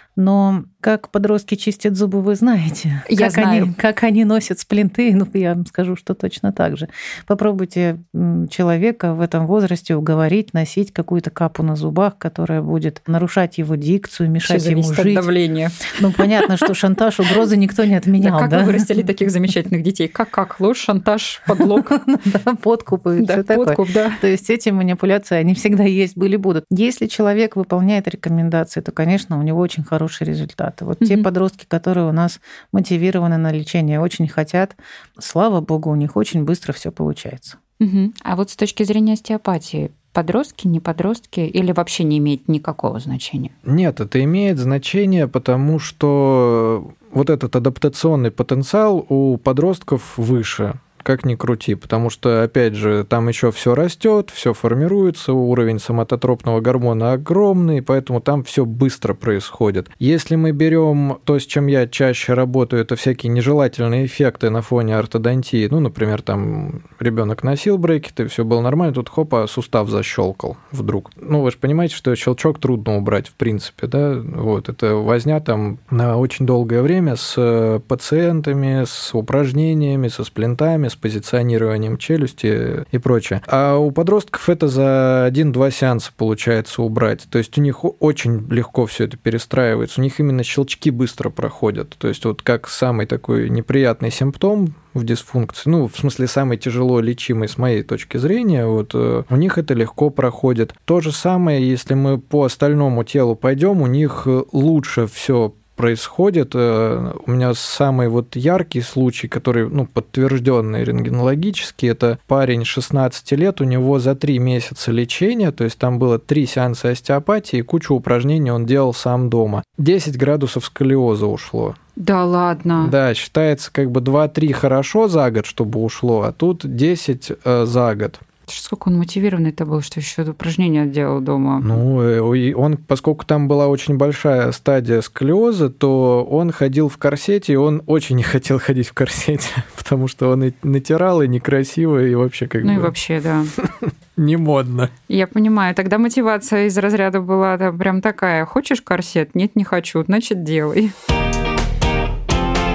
Но как подростки чистят зубы, вы знаете. Я как знаю. Они, как они носят сплинты, ну, я вам скажу, что точно так же. Попробуйте человека в этом возрасте уговорить носить какую-то капу на зубах, которая будет нарушать его дикцию, мешать ему жить. от давления. Ну, понятно, что шантаж, угрозы никто не отменял. Да, как вы вырастили таких замечательных детей? Как-как? Ложь, шантаж, подлог. Да, подкуп и все такое. да. То есть эти манипуляции, они всегда есть, были, будут. Если человек выполняет рекомендации, то, конечно, у него очень хороший хорошие результаты. Вот mm-hmm. те подростки, которые у нас мотивированы на лечение, очень хотят, слава богу, у них очень быстро все получается. Угу. А вот с точки зрения остеопатии, подростки, не подростки или вообще не имеет никакого значения? Нет, это имеет значение, потому что вот этот адаптационный потенциал у подростков выше как ни крути, потому что, опять же, там еще все растет, все формируется, уровень соматотропного гормона огромный, поэтому там все быстро происходит. Если мы берем то, с чем я чаще работаю, это всякие нежелательные эффекты на фоне ортодонтии, ну, например, там ребенок носил брекеты, все было нормально, тут хопа, сустав защелкал вдруг. Ну, вы же понимаете, что щелчок трудно убрать, в принципе, да, вот, это возня там на очень долгое время с пациентами, с упражнениями, со сплинтами, с позиционированием челюсти и прочее. А у подростков это за один-два сеанса получается убрать. То есть у них очень легко все это перестраивается. У них именно щелчки быстро проходят. То есть вот как самый такой неприятный симптом в дисфункции, ну, в смысле, самый тяжело лечимый с моей точки зрения, вот э, у них это легко проходит. То же самое, если мы по остальному телу пойдем, у них лучше все происходит. Э, у меня самый вот яркий случай, который ну, подтвержденный рентгенологически, это парень 16 лет, у него за 3 месяца лечения, то есть там было 3 сеанса остеопатии, и кучу упражнений он делал сам дома. 10 градусов сколиоза ушло. Да ладно. Да, считается как бы 2-3 хорошо за год, чтобы ушло, а тут 10 э, за год. Сколько он мотивированный-то был, что еще упражнения делал дома? Ну, э, он, поскольку там была очень большая стадия сколиоза, то он ходил в корсете, и он очень не хотел ходить в корсете, потому что он и натирал, и некрасиво, и вообще как ну бы... Ну и вообще, да. Не модно. Я понимаю. Тогда мотивация из разряда была да, прям такая. Хочешь корсет? Нет, не хочу. Значит, делай.